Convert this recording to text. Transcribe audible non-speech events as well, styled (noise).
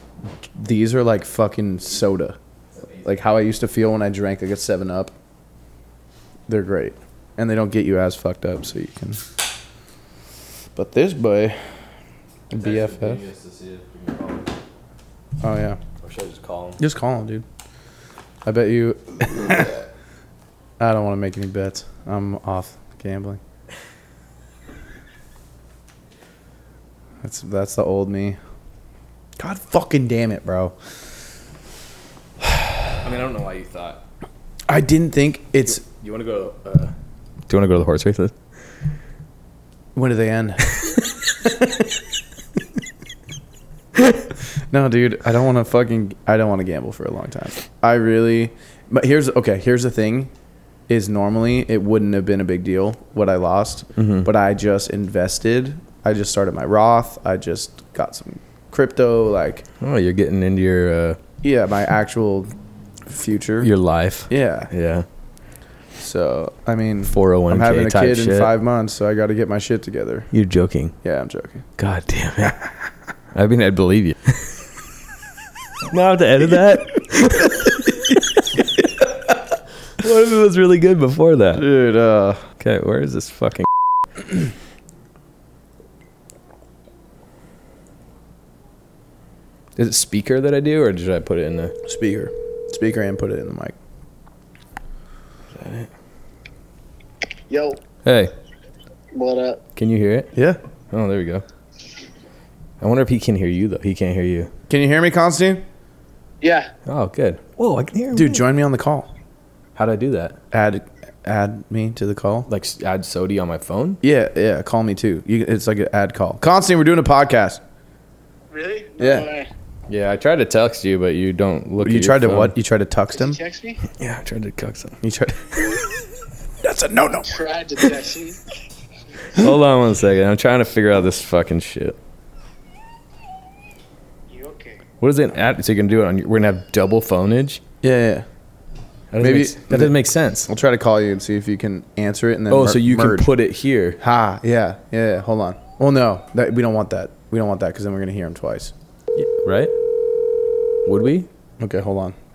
these are like fucking soda. Like how I used to feel when I drank like a Seven Up. They're great, and they don't get you as fucked up, so you can. But this boy, BFF. Oh yeah, Or should I just call him? just call him, dude. I bet you. (laughs) I don't want to make any bets. I'm off gambling. That's that's the old me. God fucking damn it, bro. I mean, I don't know why you thought. I didn't think it's You want to go? Uh, Do you want to go to the horse races? when do they end? no, dude, I don't want to fucking I don't want to gamble for a long time. I really but here's okay, here's the thing is normally it wouldn't have been a big deal what I lost, but I just invested. I just started my Roth. I just got some crypto like Oh, you're getting into your uh, yeah, my actual future. your life. yeah. Yeah. So, I mean, I'm 401k having a type kid in shit. 5 months, so I got to get my shit together. You're joking. Yeah, I'm joking. God damn (laughs) it. I mean, I'd believe (laughs) you. now I have to edit that. (laughs) what if it was really good before that? Dude, uh Okay, where is this fucking? (coughs) is it speaker that I do, or did I put it in the? speaker speaker and put it in the mic Yo, Hey, what up? can you hear it? yeah Oh, there we go. I wonder if he can hear you though. He can't hear you. can you hear me constantine Yeah, Oh, good. Whoa, I can hear him. dude join me on the call how do I do that? add add me to the call Like s- add Sodi on my phone? yeah yeah call me too you, it's like an ad call constantine we're doing a podcast really? Yeah. way. Yeah, I tried to text you, but you don't look. at you your tried to phone. what you tried to text Did him you text me? (laughs) Yeah, I tried to cuck some. you tried (laughs) that's a no-no Tried to text me. (laughs) Hold on one second. I'm trying to figure out this fucking shit. You okay? What is it? At? So you can do it on. Your, we're gonna have double phoneage. yeah yeah That doesn't Maybe- make s- that doesn't make sense. i'll try to call you and see if you can answer it and then Oh, mer- so you merge. can put it here. ha yeah yeah yeah, hold on well no that we don't want that we don't want that because then we're gonna hear him twice Right? Would we? okay hold on